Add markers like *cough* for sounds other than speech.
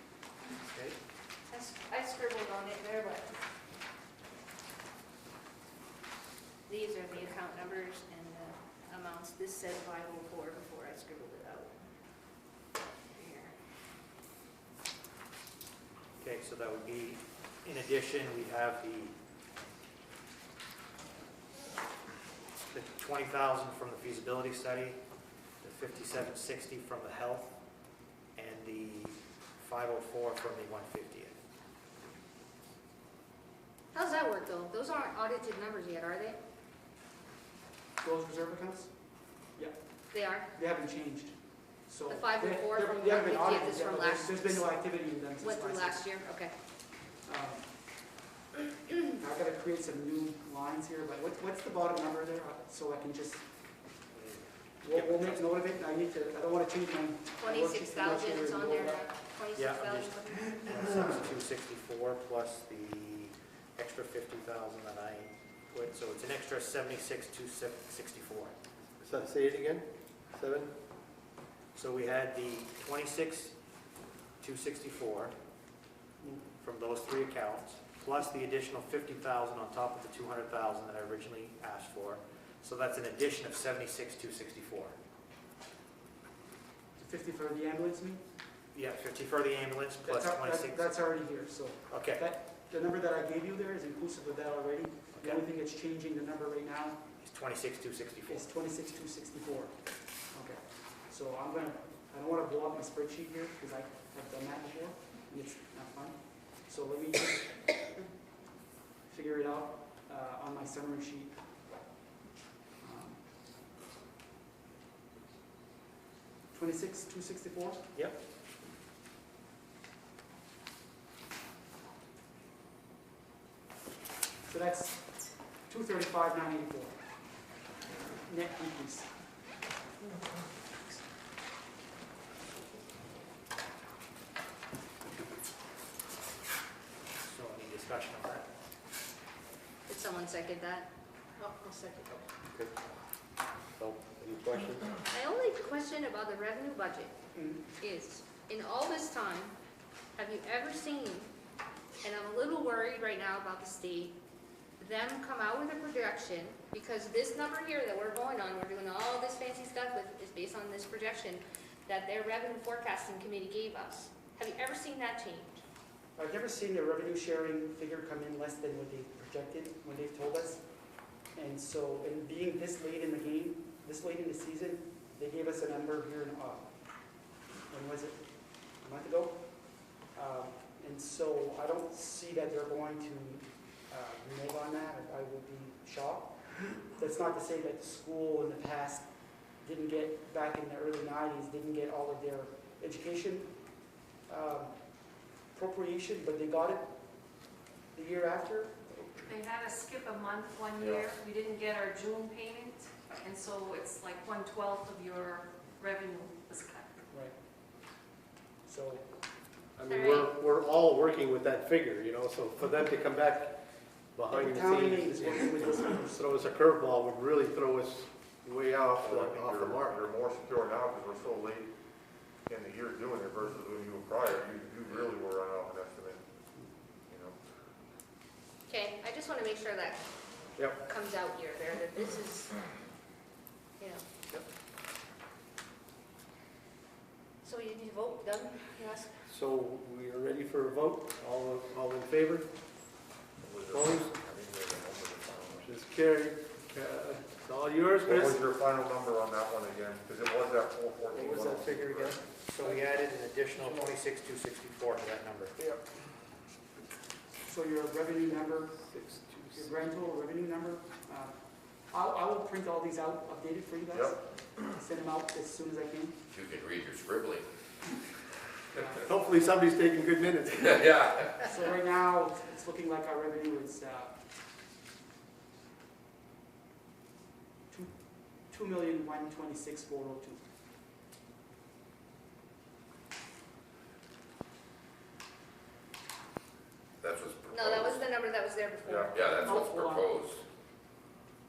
Okay. I s- I scribbled on it there, but these are the account numbers and the amounts. This said 504 before I scribbled it out. Here. Okay, so that would be, in addition, we have the, the twenty thousand from the feasibility study, the fifty-seven sixty from the health, and the five oh four from the one fiftieth. How's that work, though? Those aren't audited numbers yet, are they? Those reserve accounts, They are? they haven't changed, so. The 504 they- from they haven't been 150 audited is yet, but from there's- last- There's been no activity in them since Went through last last year. year? Okay. Um, *clears throat* I've got to create some new lines here, but what, what's the bottom number there, Uh, so I can just, we'll, we'll make note of it, I need to, I don't want to change my. 26,000 is on there now? Yeah, I'm 26,000? just- That's two sixty-four plus the extra fifty thousand that I put, so it's an extra seventy-six, two sixty-four. So say it again, seven? So we had the twenty-six, two sixty-four from those three accounts, plus the additional fifty thousand on top of the two hundred thousand that I originally asked for. So that's an addition of seventy-six, two sixty-four. Fifty for the ambulance, me? Yeah, fifty for the ambulance, plus That's al- that- twenty-six. That's already here, so Okay, that, the number that I gave you there is inclusive of that already. The okay, only thing that's changing the number right now it's twenty-six, two sixty-four. is twenty-six, two sixty-four. Okay, so I'm gonna, I don't wanna blow up my spreadsheet here, because I have done that before, and it's not fun. So let me just figure it out, uh, on my summary sheet. Um, Twenty-six, two sixty-four? Yep. So that's two thirty-five, nine eighty-four. Net increase. So any discussion on that? Did someone second that? Oh, I'll second it. Okay. So, any questions? My only question about the revenue budget Mm. is, in all this time, have you ever seen, and I'm a little worried right now about the state, them come out with a projection, because this number here that we're going on, we're doing all this fancy stuff with, is based on this projection that their revenue forecasting committee gave us. Have you ever seen that change? I've never seen the revenue sharing figure come in less than what they projected, when they've told us. And so, and being this late in the game, this late in the season, they gave us a number here in, uh, when was it? A month ago? Um, And so I don't see that they're going to uh, renege on that, I would be shocked. That's not to say that the school in the past didn't get, back in the early nineties, didn't get all of their education um, appropriation, but they got it the year after. They had us skip a month one year, we didn't get our June payment, and so it's like one-twelfth of your revenue was cut. Right. So, I mean, we're, we're all working with that figure, you know, so for them to come back behind the the town aid scenes is working with those and numbers. throw us a curveball would really throw us way off, the- I think off the you're, mark. you're more secure now because we're so late in the year doing it versus when you were prior, you, you really were on off an estimate, you know? Okay, I just wanna make sure that Yep. comes out here, there, that this is, you know. So you need to vote, done, yes? So we are ready for a vote, all, all in favor? With the- Well, we- I mean, with the number of times. Just carry, uh, it's all yours, What was Chris? your final number on that one again? Because it was that four fourteen. What oh was that figure again? So we added an additional twenty-six, two sixty-four to that number. So your revenue number, Six, two, your six. grand total revenue number, uh, I'll, I will print all these out, updated for you guys. Send them out as soon as I can. You can read your scribbling. Uh, Hopefully somebody's taking good minutes. *laughs* Yeah. So right now, it's- it's looking like our revenue is, uh, two, two million, one twenty-six, four oh two. That's what's No, that was proposed. the number that was there before. Yeah, that's what's Oh, wow. proposed.